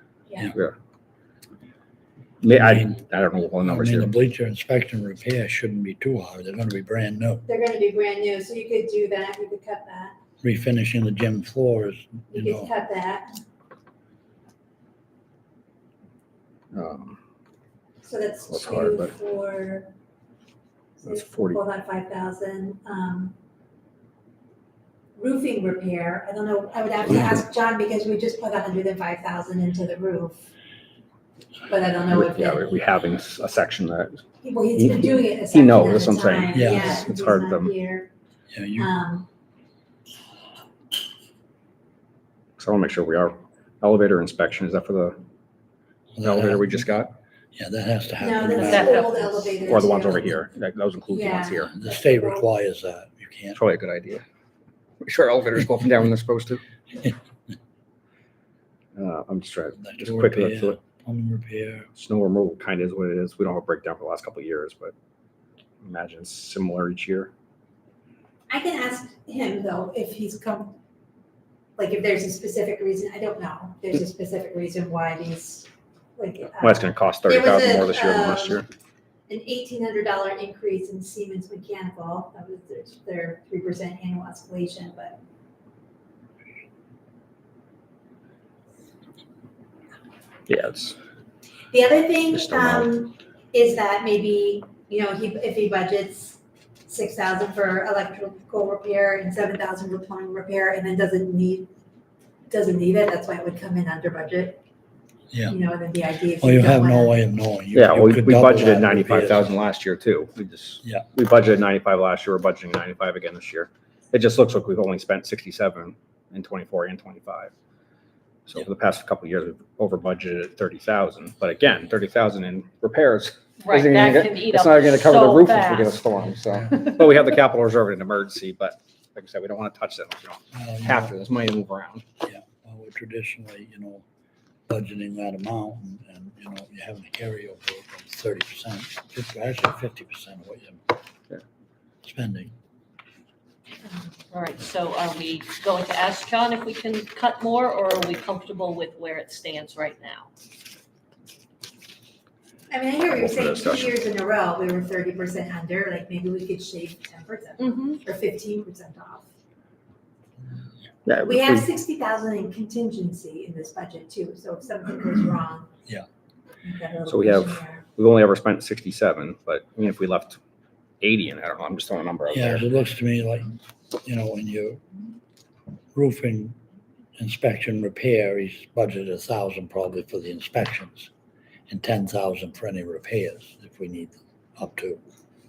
Yeah. Yeah. May- I, I don't know the whole numbers I mean, here. the bleacher inspection repair shouldn't be too hard. They're gonna be brand new. They're gonna be brand new, so you could do that, you could cut that, Refinishing the gym floors, you you know. could cut that, Um, so that's That's hard, two but- for. That's 40. Hold on, five thousand, um. Roofing repair, I don't know, I would have to ask John because we just put a hundred and five thousand into the roof. But I don't know if, Yeah, we- it- we having s- a section that, well, he's been He- doing it a second knows, at that's a what I'm saying. time. Yeah. Yeah, It's- it's he's hard to not them. here. Yeah, you, Um, so I want to make sure we are, elevator inspection, is that for the elevator we just got? yeah, that has to no, happen. that's now. the That old happens. elevator. Or the ones too. over here, that, those include the ones Yeah. here. The state requires that. You can't. It's Probably a good idea. Make sure our elevators go up and down when they're supposed to. Uh, I'm just trying, that just door quick look repair, through it. Plumbing repair. snow removal kind of is what it is. We don't have a breakdown for the last couple of years, but I imagine it's similar each year. I can ask him though, if he's come, like if there's a specific reason, I don't know, if there's a specific reason why these, like. uh, Well, it's going to cost There thirty was thousand a, um, more this year than last year. an eighteen hundred dollar increase in Siemens Mechanical, that was their- their three percent annual escalation, but. Yeah, it's The other thing, Just don't know. um, is that maybe, you know, he, if he budgets six thousand for electrical repair and seven thousand for plumbing repair, and then doesn't need, doesn't need it, that's why it would come in under budget. Yeah. You know, and then the idea. is Well, you have don't no wanna- way of knowing. You- yeah. you We, could we double budgeted that ninety-five repairs. thousand last year too. We just Yeah. we budgeted ninety-five last year. We're budgeting ninety-five again this year. It just looks like we've only spent sixty-seven in twenty-four and twenty-five. So for the past couple of years, we've over budgeted at thirty thousand. But again, thirty thousand in repairs Right, Isn't it that gonna- can eat up It's not gonna cover the so roof if we get a fast. storm, so. But we have the capital reserve in an emergency, but like I said, we don't want to touch that. We don't Well, uh, you know, have to. There's money to move around. well, we're Traditionally, you know, budgeting that amount and- and, you know, you're having a carryover of thirty percent, actually fifty percent of what Yeah. you're spending. All right, so are we going to ask John if we can cut more, or are we comfortable with where it stands right now? I mean, I hear what you're Open saying, two discussion. years in a row, we were thirty percent under, like maybe we could shave ten percent Mm-hmm. or fifteen percent off. Yeah, We have sixty thousand in contingency in this budget too, so if something goes wrong. Yeah. we've got a little So we have- cushion there. we've only ever spent sixty-seven, but even if we left eighty in, I don't know, I'm just throwing a number out Yeah, there. 'cause it looks to me like, you know, when you roofing inspection repair, he's budgeted a thousand probably for the inspections and ten thousand for any repairs if we need them, up to.